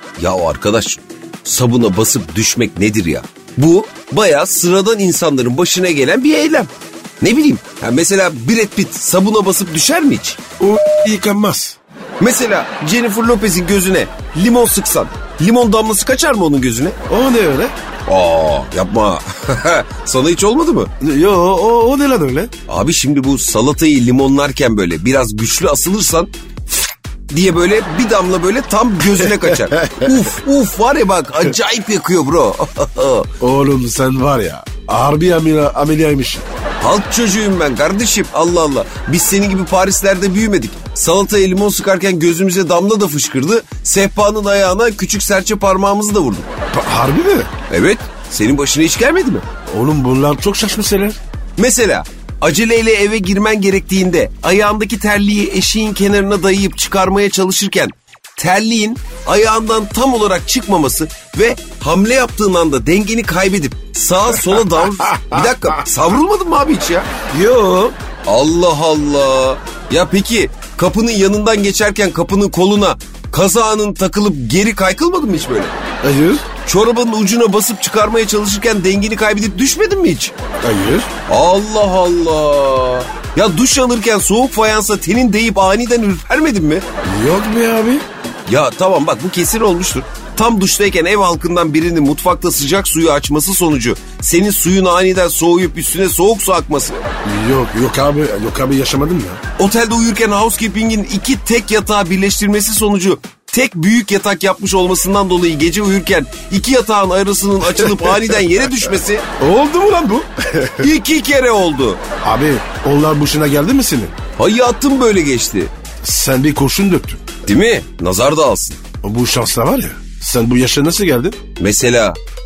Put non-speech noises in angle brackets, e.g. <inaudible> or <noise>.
Ya arkadaş sabuna basıp düşmek nedir ya? Bu bayağı sıradan insanların başına gelen bir eylem. Ne bileyim ya mesela Brad Pitt sabuna basıp düşer mi hiç? O <laughs> yıkanmaz. Mesela Jennifer Lopez'in gözüne limon sıksan limon damlası kaçar mı onun gözüne? O ne öyle? Aa yapma. <laughs> Sana hiç olmadı mı? Yo o, o ne lan öyle? Abi şimdi bu salatayı limonlarken böyle biraz güçlü asılırsan diye böyle bir damla böyle tam gözüne kaçar. uf uf var ya bak acayip yakıyor bro. <laughs> Oğlum sen var ya. Harbi amela, ameliyaymış. Halk çocuğuyum ben kardeşim Allah Allah. Biz senin gibi Parislerde büyümedik. Salataya limon sıkarken gözümüze damla da fışkırdı. Sehpanın ayağına küçük serçe parmağımızı da vurduk. Pa- harbi mi? Evet senin başına hiç gelmedi mi? Oğlum bunlar çok şaşmış şeyler. Mesela aceleyle eve girmen gerektiğinde ayağındaki terliği eşiğin kenarına dayayıp çıkarmaya çalışırken terliğin ayağından tam olarak çıkmaması ve hamle yaptığın anda dengeni kaybedip sağa sola davr... Bir dakika savrulmadın mı abi hiç ya? Yo. Allah Allah. Ya peki kapının yanından geçerken kapının koluna kazağının takılıp geri kaykılmadın mı hiç böyle? Hayır. Çorabın ucuna basıp çıkarmaya çalışırken dengeni kaybedip düşmedin mi hiç? Hayır. Allah Allah. Ya duş alırken soğuk fayansa tenin değip aniden ürpermedin mi? Yok be abi. Ya tamam bak bu kesin olmuştur. Tam duştayken ev halkından birinin mutfakta sıcak suyu açması sonucu senin suyun aniden soğuyup üstüne soğuk su akması. Yok yok abi yok abi yaşamadım ya. Otelde uyurken housekeeping'in iki tek yatağı birleştirmesi sonucu tek büyük yatak yapmış olmasından dolayı gece uyurken iki yatağın arasının açılıp aniden yere düşmesi Oldu mu lan bu? <laughs> iki kere oldu. <laughs> abi onlar boşuna geldi mi senin? Hayatım böyle geçti. Sen bir kurşun döktün. Değil mi? Nazar da alsın. Bu şansla var ya. Sen bu yaşa nasıl geldin? Mesela